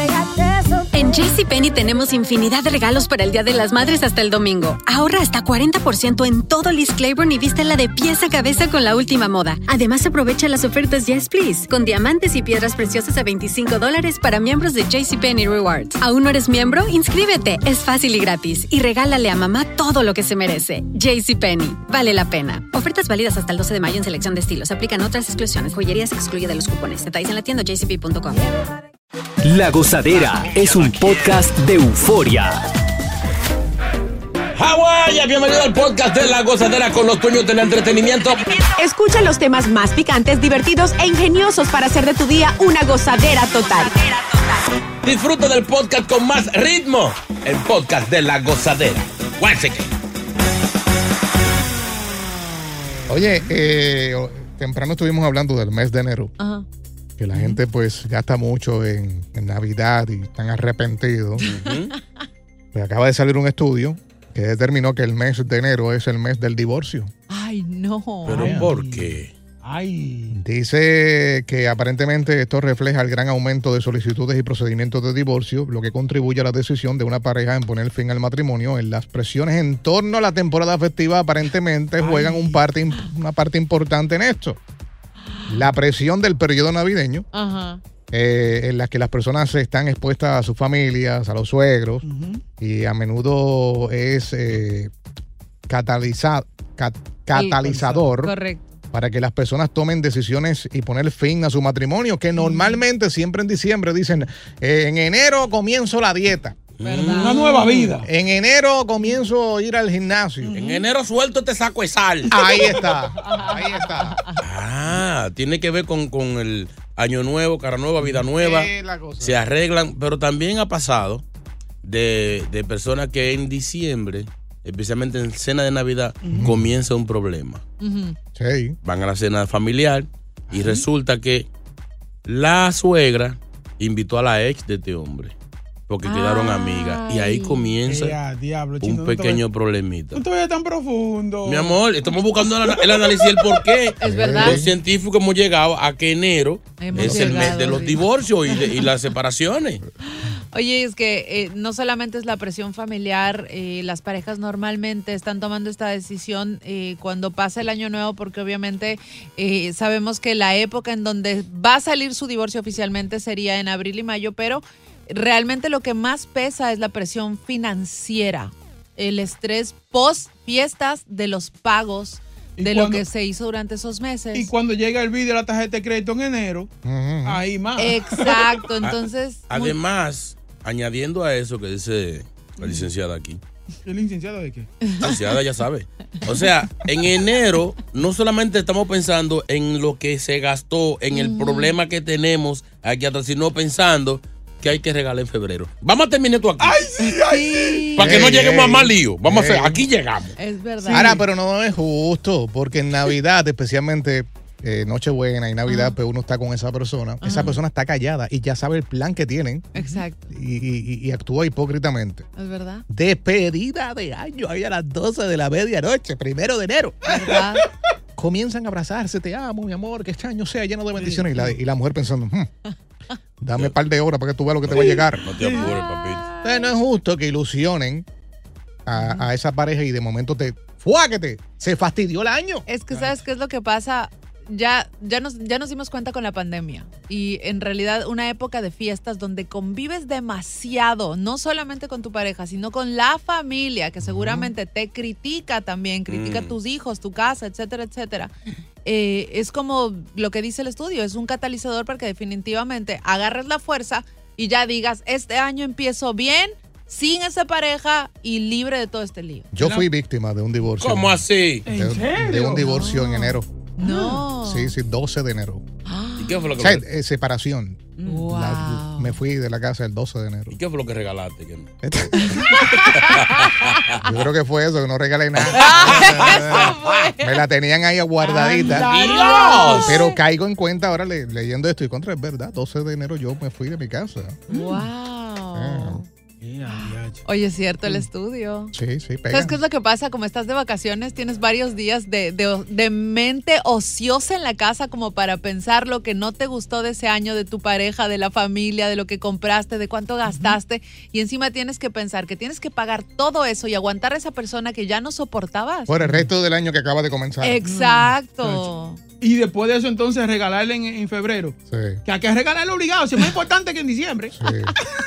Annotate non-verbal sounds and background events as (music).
En JCPenney tenemos infinidad de regalos para el Día de las Madres hasta el domingo. Ahorra hasta 40% en todo Liz Claiborne y vístela de pies a cabeza con la última moda. Además, aprovecha las ofertas Yes Please, con diamantes y piedras preciosas a 25 dólares para miembros de JCPenney Rewards. ¿Aún no eres miembro? Inscríbete, es fácil y gratis. Y regálale a mamá todo lo que se merece. JCPenney, vale la pena. Ofertas válidas hasta el 12 de mayo en selección de estilos. Aplican otras exclusiones. Joyerías excluye de los cupones. Detalles en la tienda jcp.com. La Gozadera es un podcast de euforia. Hawái, bienvenido al podcast de La Gozadera con los dueños del entretenimiento. Escucha los temas más picantes, divertidos e ingeniosos para hacer de tu día una gozadera total. Disfruta del podcast con más ritmo. El podcast de La Gozadera. Guáchate. Oye, eh, temprano estuvimos hablando del mes de enero, Ajá. que la gente pues gasta mucho en, en Navidad y están arrepentidos. Pues acaba de salir un estudio que determinó que el mes de enero es el mes del divorcio. Ay, no. Pero ¿por qué? Ay. Dice que aparentemente esto refleja el gran aumento de solicitudes y procedimientos de divorcio, lo que contribuye a la decisión de una pareja en poner fin al matrimonio. En las presiones en torno a la temporada festiva aparentemente juegan un parte, im- una parte importante en esto. La presión del periodo navideño, Ajá. eh, en la que las personas están expuestas a sus familias, a los suegros, y a menudo es eh, cataliza- cat- catalizador Correcto. para que las personas tomen decisiones y poner fin a su matrimonio, que normalmente siempre en diciembre dicen, eh, en enero comienzo la dieta, Una nueva vida. en enero comienzo a ir al gimnasio. En enero suelto te saco de sal. Ahí está, ahí está. Ah, tiene que ver con, con el año nuevo, cara nueva, vida nueva. Eh, la cosa. se arreglan, pero también ha pasado de, de personas que en diciembre, especialmente en cena de Navidad, comienza un problema. Ujú. Sí. Van a la cena familiar y resulta que la suegra invitó a la ex de este hombre porque quedaron Ay. amigas y ahí comienza Ea, diablo, chino, un no te pequeño vayas- problemita. No te vayas tan profundo. Mi amor, estamos buscando el ana- el análisis del por qué. (laughs) Es verdad. Los científicos hemos llegado a que enero Hemos es el mes llegado, de los sí. divorcios y, de- y las separaciones. Oye, es que eh, no solamente es la presión familiar, eh, las parejas normalmente están tomando esta decisión eh, cuando pasa el año nuevo, porque obviamente eh, sabemos que la época en donde va a salir su divorcio oficialmente sería en abril y mayo, pero realmente lo que más pesa es la presión financiera, el estrés post fiestas de los pagos ¿Y de lo cuando- que se hizo durante esos meses. Y cuando llega el vídeo de la tarjeta de crédito en enero, Ujú. ahí más. Exacto, entonces... A- muy- Ah, Además, añadiendo a eso que dice la licenciada aquí, ¿El licenciado de qué? licenciada ya sabe. O sea, en enero no solamente estamos pensando en lo que se gastó, en el problema que tenemos aquí atrás, sino pensando que hay que regalar en febrero. Vamos a terminar esto aquí. Para que no Ey, lleguemos a ey. más lío. Vamos a Ey. hacer, aquí llegamos. es verdad. Ahora, pero no es justo, porque en Navidad, especialmente eh, Nochebuena y Navidad, pues uno está con esa persona, esa persona está callada y ya sabe el plan que tienen Exacto, y- y- y- y actúa hipócritamente. es verdad. Despedida de año, ahí a las 12 de la medianoche, primero de enero. ¿Verdad? (laughs) Comienzan a abrazarse, te amo, mi amor, que este año sea lleno de bendiciones. Y la, y la mujer pensando, (laughs) "Hmm, dame un par de horas para que tú veas lo que te va a llegar. No te apures, papito. Entonces, no es justo que ilusionen a, a esa pareja y de momento te. ¡Fuáquete! Se fastidió el año. Es que sabes qué es lo que pasa. Ya, ya, nos, ya nos dimos cuenta con la pandemia y en realidad una época de fiestas donde convives demasiado, no solamente con tu pareja, sino con la familia que seguramente te critica también, critica Mm. tus hijos, tu casa, etcétera, etcétera. Eh, es como lo que dice el estudio, es un catalizador para que definitivamente agarres la fuerza y ya digas, este año empiezo bien, sin esa pareja y libre de todo este lío. Yo fui víctima de un divorcio. ¿Cómo así? De, ¿En serio? de un divorcio en enero. No. Sí, sí, 12 de enero. ¿Y qué fue lo O que, sea, eh, separación. Wow. La- me fui de la casa el 12 de (laughs) enero. ¿y qué fue lo que regalaste? ¿Qué- Yo creo que fue eso, que no regalé (laughs) nada. me la tenían ahí aguardadita. ¡Dios! Pero caigo en cuenta ahora le- leyendo esto y contra, es verdad, 12 de enero yo me fui de mi casa. Eh. Wow. Ya, ya. Oye, es cierto el Mm. estudio. Sí, sí, pega. ¿Sabes qué es lo que pasa? Como estás de vacaciones, tienes varios días de, de- de mente ociosa en la casa como para pensar lo que no te gustó de ese año, de tu pareja, de la familia, de lo que compraste, de cuánto gastaste. Y encima tienes que pensar que tienes que pagar todo eso y aguantar a esa persona que ya no soportabas. Por el resto del año que acaba de comenzar. Eh, Mm, Exacto. Y después de eso, entonces, regalarle en, en febrero. Sí, Que hay que regalarle obligado, si es más importante que en diciembre. sí.